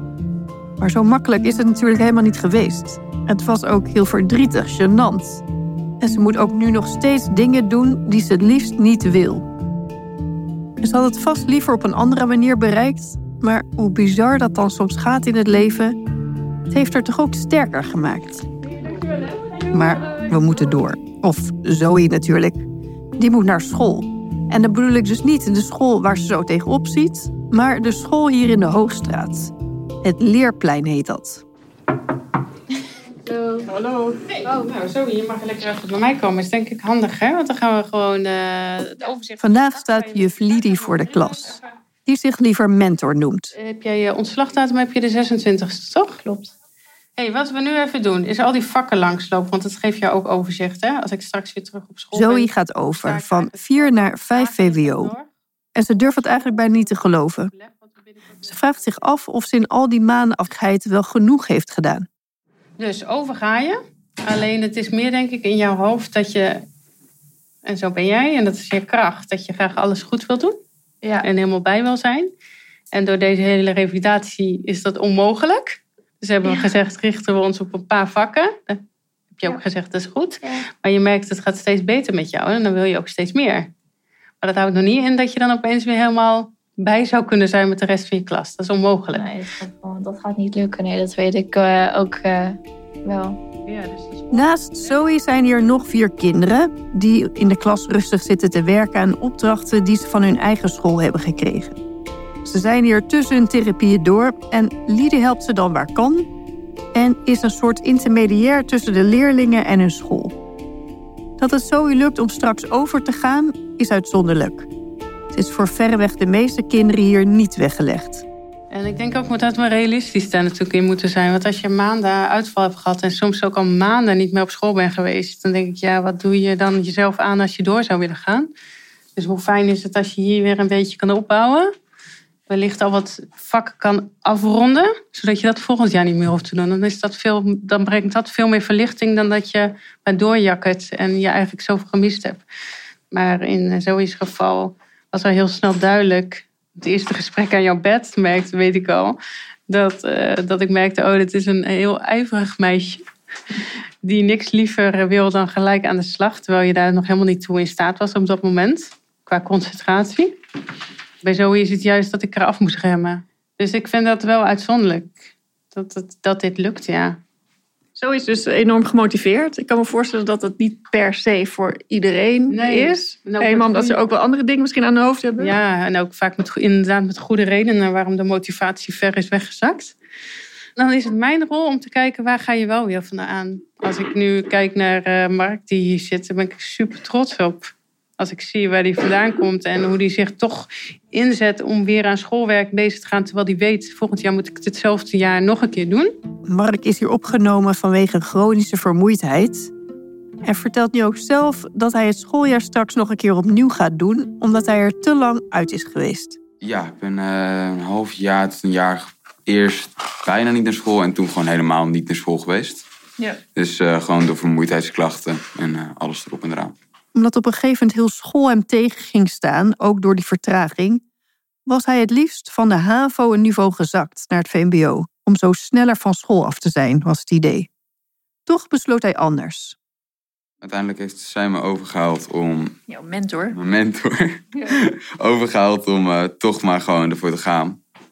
Maar zo makkelijk is het natuurlijk helemaal niet geweest. Het was ook heel verdrietig, gênant en ze moet ook nu nog steeds dingen doen die ze het liefst niet wil. Ze had het vast liever op een andere manier bereikt, maar hoe bizar dat dan soms gaat in het leven, het heeft haar toch ook sterker gemaakt. Maar we moeten door. Of Zoe natuurlijk. Die moet naar school. En dan bedoel ik dus niet de school waar ze zo tegenop ziet, maar de school hier in de Hoogstraat. Het Leerplein heet dat. Hallo. Oh, nou, zo, je mag lekker even bij mij komen. is denk ik handig, hè? Want dan gaan we gewoon eh, het overzicht... Vandaag staat juf Lidie voor de klas, die zich liever mentor noemt. Heb jij je ontslagdatum heb je de 26e, toch? Klopt. hey, wat we nu even doen, is al die vakken langslopen. Want dat geeft jou ook overzicht, hè? Als ik straks weer terug op school Zoe ben. gaat over van 4 naar 5 VWO. En ze durft het eigenlijk bijna niet te geloven. Ze vraagt zich af of ze in al die maanden afscheid wel genoeg heeft gedaan. Dus over ga je. Alleen het is meer, denk ik, in jouw hoofd dat je... En zo ben jij, en dat is je kracht. Dat je graag alles goed wil doen. Ja. en helemaal bij wil zijn. En door deze hele revalidatie is dat onmogelijk. Dus hebben we gezegd, richten we ons op een paar vakken. Dat heb je ook gezegd, dat is goed. Maar je merkt, het gaat steeds beter met jou. En dan wil je ook steeds meer. Maar dat houdt nog niet in dat je dan opeens weer helemaal bij zou kunnen zijn met de rest van je klas. Dat is onmogelijk. Nee, dat gaat, gewoon- dat gaat niet lukken. Nee, dat weet ik eh, ook eh, wel. Ja, dus is Naast Zoe zijn hier nog vier kinderen die in de klas rustig zitten te werken aan opdrachten die ze van hun eigen school hebben gekregen. Ze zijn hier tussen hun therapieën door en Liede helpt ze dan waar kan en is een soort intermediair tussen de leerlingen en hun school. Dat het Zoe lukt om straks over te gaan is uitzonderlijk. Is voor verreweg de meeste kinderen hier niet weggelegd. En ik denk ook dat maar realistisch daar natuurlijk in moeten zijn. Want als je maanden uitval hebt gehad en soms ook al maanden niet meer op school bent geweest, dan denk ik, ja, wat doe je dan jezelf aan als je door zou willen gaan? Dus hoe fijn is het als je hier weer een beetje kan opbouwen? Wellicht al wat vakken kan afronden, zodat je dat volgend jaar niet meer hoeft te doen. Dan, is dat veel, dan brengt dat veel meer verlichting dan dat je maar doorjakkert en je eigenlijk zoveel gemist hebt. Maar in Zoe's geval was al heel snel duidelijk het eerste gesprek aan jouw bed merkte, weet ik al. Dat, eh, dat ik merkte, oh, dit is een heel ijverig meisje. Die niks liever wil dan gelijk aan de slag. Terwijl je daar nog helemaal niet toe in staat was op dat moment. Qua concentratie. Bij Zoe is het juist dat ik eraf moest remmen. Dus ik vind dat wel uitzonderlijk. Dat, het, dat dit lukt, ja. Zo is dus enorm gemotiveerd. Ik kan me voorstellen dat het niet per se voor iedereen Nee. is. Helemaal omdat ze ook wel andere dingen misschien aan hun hoofd hebben. Ja, en ook vaak met, inderdaad met goede redenen waarom de motivatie ver is weggezakt. Dan is het mijn rol om te kijken waar ga je wel weer vandaan. Als ik nu kijk naar eh, Mark die hier zit, daar ben ik super trots op. Als ik zie waar die vandaan komt en hoe die zich toch inzet om weer aan schoolwerk bezig te gaan. Terwijl die weet, volgend jaar moet ik het hetzelfde jaar nog een keer doen. Mark is hier opgenomen vanwege chronische vermoeidheid. En vertelt nu ook zelf dat hij het schooljaar straks nog een keer opnieuw gaat doen, omdat hij er te lang uit is geweest. Ja, ik ben eh, een half jaar tot een jaar eerst bijna niet naar school en toen gewoon helemaal niet naar school geweest. Ja. Dus eh, gewoon door vermoeidheidsklachten en eh, alles erop en eraan. Omdat op een gegeven moment heel school hem tegen ging staan, ook door die vertraging, was hij het liefst van de HAVO een niveau gezakt naar het VMBO, om zo sneller van school af te zijn, was het idee. Toch besloot hij anders. Uiteindelijk heeft zij me overgehaald om, Jouw mentor. mijn mentor, overgehaald om eh, toch maar gewoon ervoor te gaan.